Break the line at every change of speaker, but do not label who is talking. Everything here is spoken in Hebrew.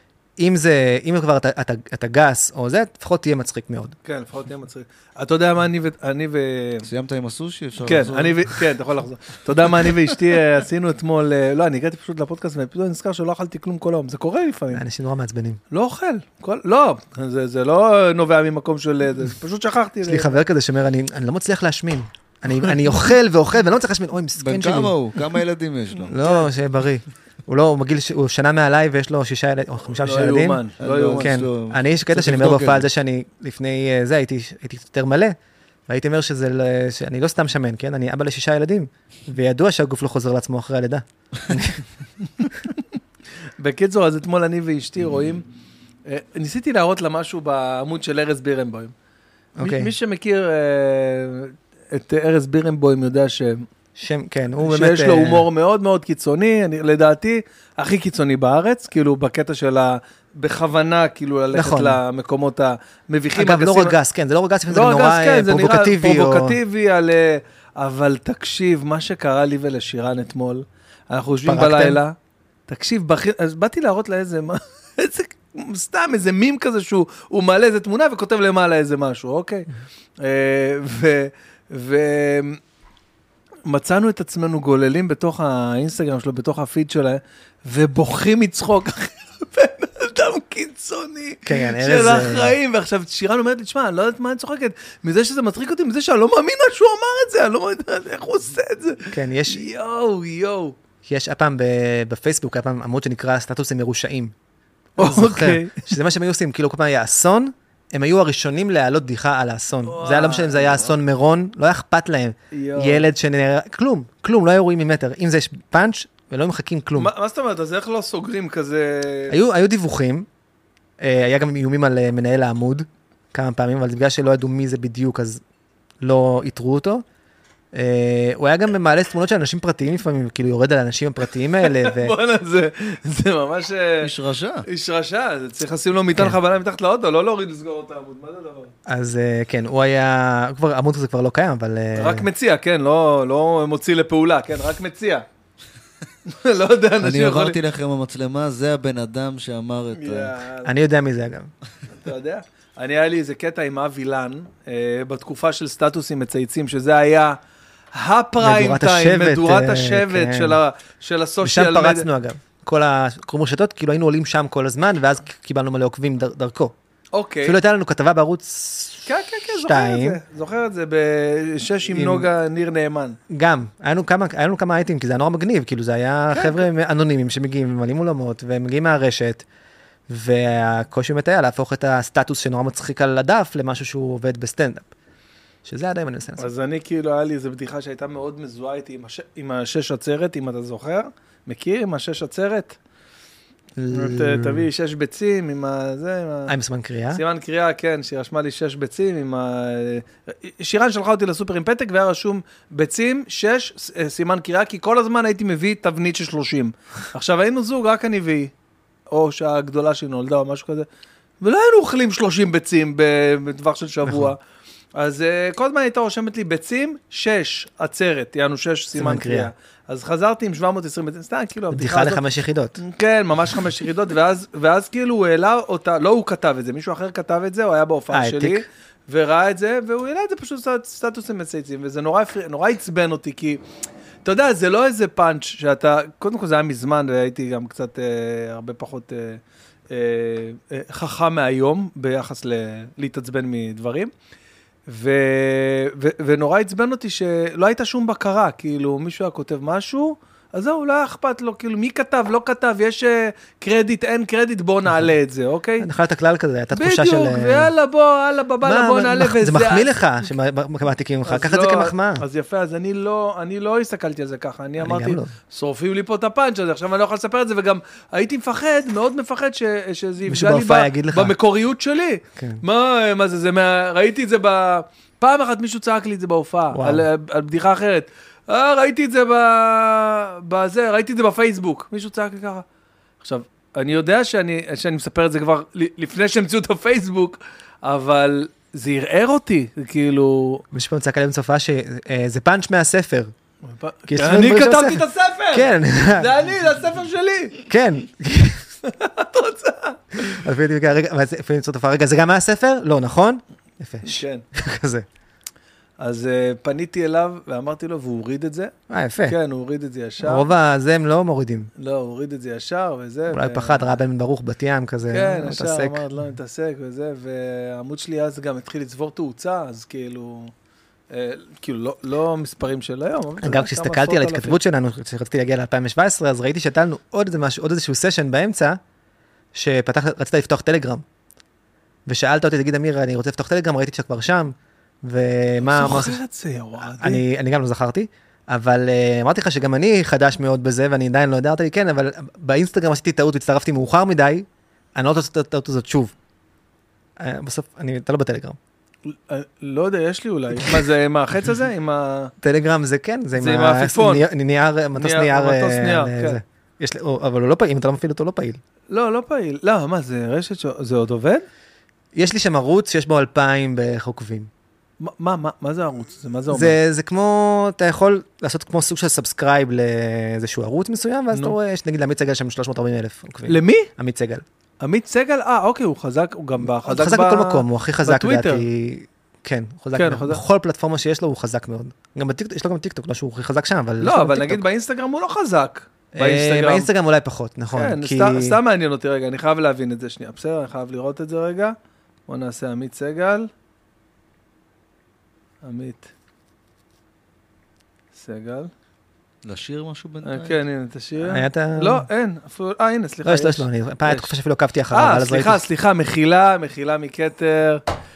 שאם זה, אם כבר אתה, אתה, אתה גס או זה, לפחות תהיה מצחיק מאוד.
כן, לפחות תהיה מצחיק. אתה יודע מה אני ו... אני ו...
סיימת עם הסושי? אפשר
כן,
לחזור?
אני ו... כן, אתה יכול לחזור. אתה יודע מה אני ואשתי אה, עשינו אתמול, אה, לא, אני הגעתי פשוט לפודקאסט ופתאום אני נזכר שלא אכלתי כלום כל היום, זה קורה לפעמים.
אנשים נורא מעצבנים.
לא אוכל, כל- לא, זה זה לא נובע ממקום של... אה, זה פשוט שכחתי.
יש לי חבר כזה שאומר, אני, אני לא מצליח להשמין. אני, אני אוכל ואוכל ואני לא מצליח להשמין, אוי, מסכן
בן
שלי.
כמה הוא? כמה ילדים יש לו?
לא, שיהיה בריא. הוא לא, הוא מגיל, ש- הוא שנה מעליי ויש לו שישה ילדים, או חמישה שישה
לא
ילדים.
יאומן, לא יאומן.
כן, אני יש קטע שאני אומר בהופעה על
זה.
שאני לפני אה, זה הייתי יותר מלא, והייתי אומר שזה, לא- שאני לא סתם שמן, כן? אני אבא לשישה ילדים, וידוע שהגוף לא חוזר לעצמו אחרי הלידה.
בקיצור, אז אתמול אני ואשתי רואים, אה, ניסיתי להראות לה משהו בעמוד של ארז בירנבוים. מי-
אוקיי.
מי שמכיר אה, את ארז בירנבוים יודע ש...
שם, כן, הוא באמת...
שיש לו
אה,
הומור מאוד מאוד קיצוני, אני, לדעתי, הכי קיצוני בארץ, כאילו בקטע של ה... בכוונה, כאילו ללכת
נכון.
למקומות המביכים.
אגב, לא
הגסים.
רק גס, כן, זה לא רק גס, זה
לא
גם
רק
נורא
כן,
אה,
זה נראה
פרובוקטיבי. או-
פרובוקטיבי על... אה, אבל תקשיב, מה שקרה לי ולשירן אתמול, אנחנו יושבים? בלילה, תקשיב, בכי- אז באתי להראות לה איזה, איזה, סתם איזה מים כזה שהוא הוא מעלה איזה תמונה וכותב למעלה איזה משהו, אוקיי? ו... ו... מצאנו את עצמנו גוללים בתוך האינסטגרם שלו, בתוך הפיד שלהם, ובוכים מצחוק. בן אדם קיצוני
כן, ארז,
של
אה,
החיים, ועכשיו שירן אומרת לי, תשמע, אני לא יודעת מה אני צוחקת, מזה שזה מצחיק אותי, מזה שאני לא מאמינה שהוא אמר את זה, אני לא יודעת איך הוא עושה את זה.
כן, יש,
יואו, יואו.
יש הפעם בפייסבוק, היה פעם עמוד שנקרא סטטוסים מרושעים.
אוקיי.
שזה מה שהם היו עושים, כאילו כל פעם היה אסון, הם היו הראשונים להעלות בדיחה על האסון. זה היה לא משנה אם זה היה אסון מירון, לא היה אכפת להם. ילד שנראה, כלום, כלום, לא היו רואים ממטר. אם זה יש פאנץ' ולא מחכים כלום.
מה מה זאת אומרת, אז איך לא סוגרים כזה...
היו, היו דיווחים, אה, היה גם איומים על אה, מנהל העמוד כמה פעמים, אבל בגלל שלא ידעו מי זה בדיוק, אז לא איתרו אותו. אה, הוא היה גם מעלה תמונות של אנשים פרטיים לפעמים, כאילו יורד על האנשים הפרטיים האלה, ו...
בואנה, זה- זה ממש... אה,
איש רשע.
איש רשע, צריך לשים לו מטען
כן.
חבלה מתחת לאוטו, לא להוריד לסגור את העמוד, מה זה הדבר?
אז אה, כן, הוא היה, כבר, עמוד הזה כבר לא קיים, אבל...
רק מציע, כן, לא לא מוציא לפעולה, כן, רק מציע. לא יודע, אנשים
אני
יכולים...
עברתי לכם במצלמה, זה הבן אדם שאמר את ה...
אני יודע מי זה אגב.
אתה יודע? אני, היה לי איזה קטע עם אבי לן, בתקופה של סטטוסים מצייצים, שזה היה הפריים טיים, מדורת
אה,
השבט
כן.
של, ה, של הסושיאל
ושם
מדיה.
פרצנו אגב. כל הקרום רשתות, כאילו היינו עולים שם כל הזמן, ואז קיבלנו מלא עוקבים דר- דרכו.
אוקיי.
אפילו הייתה לנו כתבה בערוץ
כן, כן, כן, זוכר את
שתיים.
זה. זוכר את זה בשש
עם
נוגה ניר נאמן.
גם, היה לנו כמה, היה לנו כמה אייטים, כי זה היה נורא מגניב, כאילו זה היה
כן,
חבר'ה אנונימיים שמגיעים וממלאים אולמות, והם מגיעים מהרשת, והקושי באמת היה להפוך את הסטטוס שנורא מצחיק על הדף למשהו שהוא עובד בסטנדאפ. שזה עד היום אני מנסה לעשות.
אז אני כאילו, היה לי איזו בדיחה שהייתה מאוד מזוהה איתי עם, הש... עם השש עצרת, אם אתה זוכר. מכיר? עם השש עצרת? ת- תביא שש ביצים עם ה... זה, עם ה...
אה, עם סימן קריאה?
סימן קריאה, כן, שהיא רשמה לי שש ביצים עם ה... שירן שלחה אותי לסופר עם פתק והיה רשום ביצים, שש, אה, סימן קריאה, כי כל הזמן הייתי מביא תבנית של 30. עכשיו, היינו זוג, רק אני והיא, או שהגדולה שלי נולדה או משהו כזה, ולא היינו אוכלים 30 ביצים בטווח של שבוע. אז uh, כל הזמן הייתה רושמת לי ביצים, שש עצרת, יענו שש סימן
קריאה.
קריאה. אז חזרתי עם 720 ביצים, סתם, כאילו, הבדיחה
בדיחה
הזאת...
לחמש יחידות.
כן, ממש חמש ירידות, ואז, ואז כאילו הוא העלה אותה, לא הוא כתב את זה, מישהו אחר כתב את זה, הוא היה בהופעה
אה,
שלי,
העתיק.
וראה את זה, והוא העלה את זה פשוט סט- סטטוסים מצייצים, וזה נורא, נורא עצבן אותי, כי, אתה יודע, זה לא איזה פאנץ' שאתה, קודם כל זה היה מזמן, והייתי גם קצת אה, הרבה פחות אה, אה, אה, חכם מהיום, ביחס ל- להתעצבן מדברים. ו, ו, ונורא עצבן אותי שלא הייתה שום בקרה, כאילו מישהו היה כותב משהו, אז זהו, לא היה אכפת לו, כאילו מי כתב, לא כתב, יש אה, קרדיט, אין קרדיט, בוא נעלה את זה, אוקיי?
נחלת נכון. הכלל כזה, הייתה תחושה של...
בדיוק,
אה,
ויאללה בוא, יאללה בבאללה בוא נעלה,
מח- זה מחמיא לך שמעתיקים ממך, קח את זה
לא,
כמחמאה.
אז יפה, אז אני לא, אני לא הסתכלתי על זה ככה, אני אמרתי,
לא.
שורפים לי פה את הפאנץ' הזה, עכשיו אני לא יכול לספר את זה, וגם הייתי מפחד, מאוד מפחד שזה יפגע לי. במקוריות שלי.
כן.
מה, מה זה. ראיתי את זה ב... פעם אחת מישהו צעק לי את זה בהופעה, על בדיחה אחרת. אה, ראיתי את זה ב... בזה, ראיתי את זה בפייסבוק. מישהו צעק לי ככה. עכשיו, אני יודע שאני, שאני מספר את זה כבר לפני שהמציאו את הפייסבוק, אבל זה ערער אותי, זה כאילו...
מישהו פעם צעק עליהם צופה שזה פאנץ' מהספר.
אני כתבתי את. הספר!
כן,
זה אני, זה הספר שלי!
כן. את רוצה? לפעמים למצוא תופעה, רגע, זה גם מהספר? לא, נכון? יפה,
כן.
כזה.
אז uh, פניתי אליו ואמרתי לו, והוא הוריד את זה.
אה, יפה.
כן, הוא הוריד את זה ישר.
רוב הזה הם לא מורידים.
לא, הוא הוריד את זה ישר וזה.
אולי
ו-
פחד, ראה בן ברוך בת ים כזה,
כן,
לא
ישר
מתעסק.
אמרת, לא נתעסק וזה, והעמוד שלי אז גם התחיל לצבור תאוצה, אז כאילו, אה, כאילו, לא- לא מספרים של היום.
אגב, כשהסתכלתי על ההתכתבות שלנו, כשרציתי להגיע ל-2017, אז ראיתי שהייתה לנו עוד עוד איזשהו סשן באמצע, שפתח, רצית לפתוח טלגרם. ושאלת אותי, תגיד, אמיר, אני רוצה לפתוח טלגרם, ראיתי שאתה כבר שם, ומה... עושה-
זוכר את זה, וואדי.
אני, אני גם לא זכרתי, אבל uh, אמרתי לך שגם אני חדש מאוד בזה, ואני עדיין לא ידעת לי, כן, אבל באינסטגרם עשיתי טעות, הצטרפתי מאוחר מדי, אני לא רוצה לעשות את הטעות הזאת שוב. Uh, בסוף, אני, אתה לא בטלגרם.
אה, לא יודע, יש לי אולי. מה זה, עם החץ הזה? עם ה...
טלגרם זה כן, זה,
עם העפיפון.
נייר, מטוס
נייר- מטוס
אה,
נייר,
אה,
כן.
אבל הוא לא פעיל, אם אתה לא מפעיל אותו, לא פעיל.
לא, לא פעיל. לא, מה, זה רשת. זה עוד עובד?
יש לי שם ערוץ שיש בו אלפיים בערך עוקבים.
מה- מה, מה- זה הערוץ? הזה? מה זה אומר?
זה, זה כמו, אתה יכול לעשות כמו סוג של סאבסקרייב לאיזשהו ערוץ מסוים, ואז
נו.
אתה רואה, נגיד לעמית סגל שם 340 אלף עוקבים.
למי?
עמית סגל.
עמית סגל? אה, אוקיי, הוא חזק, הוא גם
הוא
חזק
חזק
ב-
בכל מקום, הוא הכי חזק. לדעתי. כן, הוא חזק
כן,
מאוד.
חזק.
בכל פלטפורמה שיש לו הוא חזק מאוד. גם בטיקטוק, יש לו גם טיקטוק, לא שהוא הכי חזק שם, אבל...
לא, אבל. נגיד באינסטגרם הוא לא חזק.
אה,
באינסטגרם.
באינסטגרם אולי פחות, נכון.
כן,
כי-
סתם- סתם מעניין אותי רגע, אני חייב להבין את זה שנייה. בסדר, אני חייב לראות את זה רגע. בוא נעשה עמית סגל. עמית סגל.
לשיר משהו
אה,
בינתיים?
כן, הנה, תשאיר.
היה את ה...
לא, אין, אפילו, אה, הנה, סליחה.
לא, יש לו,
יש.
לו, אני- פעם הייתה תקופה שאפילו עקבתי אחריו,
אה, סליחה. סליחה, מחילה, מחילה מכתר.